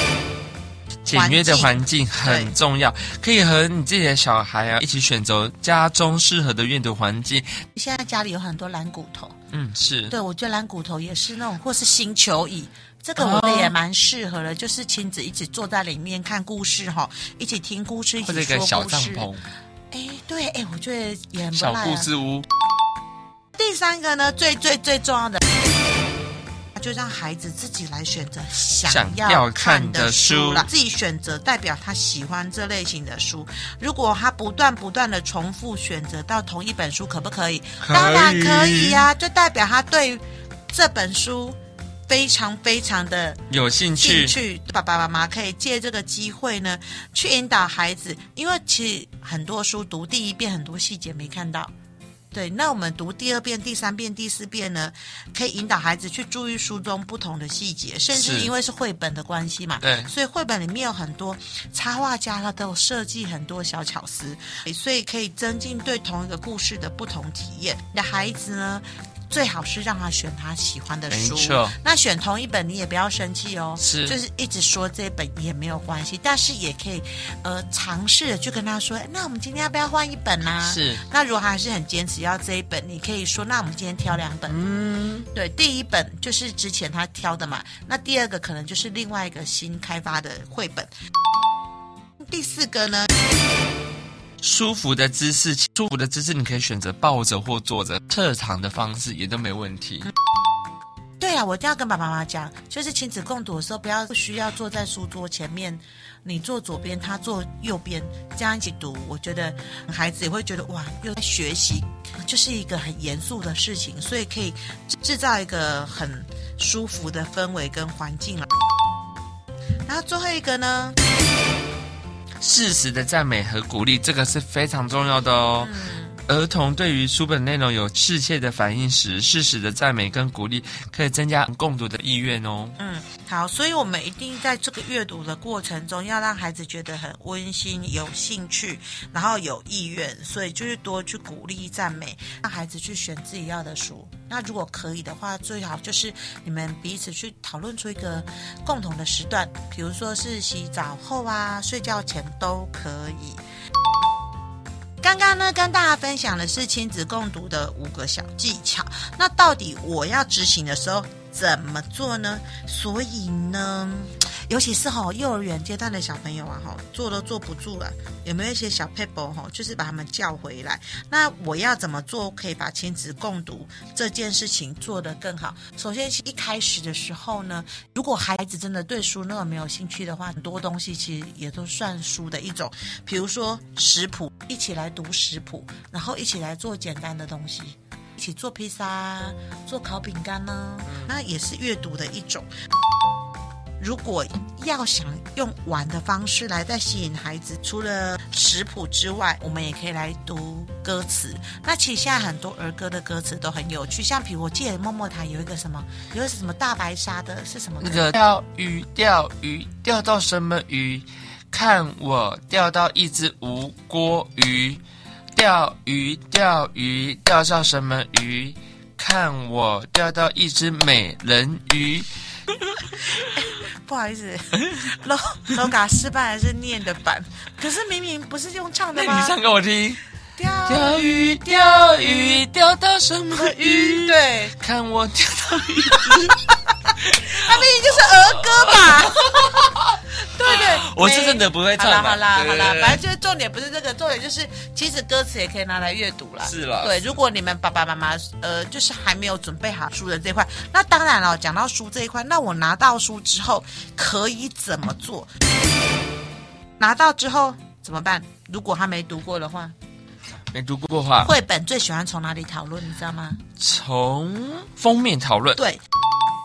简约的环环境很重要，可以和你自己的小孩啊一起选择家中适合的阅读环境。现在家里有很多蓝骨头，嗯，是。对我觉得蓝骨头也是那种，或是星球椅。这个我觉得也蛮适合的，就是亲子一起坐在里面看故事哈，一起听故事，一或者起一个说小故帐事。篷、哎，对，哎，我觉得也很不小赖、啊。故事屋，第三个呢，最最最重要的，就让孩子自己来选择想想要要看看的的书书了，自己选择代表他喜欢这类型的书。如果他不断不断的重复选择到同一本书，可不可以？可以当然可以呀、就代表他对这本书非常非常的有兴兴趣趣，爸爸妈妈可以借这个机会呢，去引导孩子，因为其实很多书读第一遍很多细节没看到，对，那我们读第二遍、第三遍、第四遍呢，可以引导孩子去注意书中不同的细节，甚至是因为是绘本的关系嘛，对所以绘本里面有很多插画家他都有设计很多小巧思，所以可以增进对同一个故事的不同体验。你的孩子呢？最好是让他选他喜欢的书没错，那选同一本你也不要生气哦，是就是一直说这本也没有关系，但是也可以呃尝试的去跟他说，哎那我们今天要不要换一本啊？是那如果他还是很坚持要这一本，你可以说，那我们今天挑两本。嗯，对，第一本就是之前他挑的嘛，那第二个可能就是另外一个新开发的绘本。第四个呢，舒服的姿势，舒服的姿势你可以选择抱着或坐着，侧躺的方式也都没问题。嗯对啊，我一定要跟爸爸妈妈讲，就是亲子共读的时候，不要不需要坐在书桌前面，你坐左边，他坐右边，这样一起读，我觉得孩子也会觉得哇，又在学习，就是一个很严肃的事情，所以可以制造一个很舒服的氛围跟环境啦。然后最后一个呢，适时的赞美和鼓励，这个是非常重要的哦。嗯儿童对于书本内容有适切的反应时，适时的赞美跟鼓励可以增加共读的意愿哦。嗯，好，所以我们一定在这个阅读的过程中，要让孩子觉得很温馨、有兴趣，然后有意愿，所以就是多去鼓励、赞美，让孩子去选自己要的书。那如果可以的话，最好就是你们彼此去讨论出一个共同的时段，比如说是洗澡后啊、睡觉前都可以。刚刚呢，跟大家分享的是亲子共读的五个小技巧。那到底我要执行的时候怎么做呢？所以呢，尤其是吼、幼儿园阶段的小朋友啊，吼、坐都坐不住了，有没有一些小 paper 吼、就是把他们叫回来？那我要怎么做可以把亲子共读这件事情做得更好？首先是一开始的时候呢，如果孩子真的对书那么没有兴趣的话，很多东西其实也都算书的一种，比如说食谱，一起来读食谱，然后一起来做简单的东西。一起做披萨啊、做烤饼干呢、嗯那也是阅读的一种。如果要想用玩的方式来再吸引孩子，除了食谱之外，我们也可以来读歌词。那其实现在很多儿歌的歌词都很有趣，像比如我记得默默台有一个什么，有一个什么大白鲨的，是什么歌？那个钓鱼，钓鱼，钓到什么鱼？看我钓到一只无锅鱼，钓鱼，钓鱼，钓到什么鱼？看我钓到一只美人鱼。不好意思 l o l o g a 失败还是念的版，可是明明不是用唱那的 你吗？唱给我听。钓钓鱼，钓鱼，钓到什么鱼？，对，看我钓到鱼。它明明就是儿歌吧？ 对对，我是真的不会唱啦。啦好啦好对啦对，对反正就是重点不是这个，重点就是其实歌词也可以拿来阅读啦。是啦对，如果你们爸爸妈妈呃就是还没有准备好书的这一块，那当然了，讲到书这一块，那我拿到书之后可以怎么做？拿到之后怎么办？如果他没读过的话，没读过话，绘本最喜欢从哪里讨论，你知道吗？从封面讨论，对，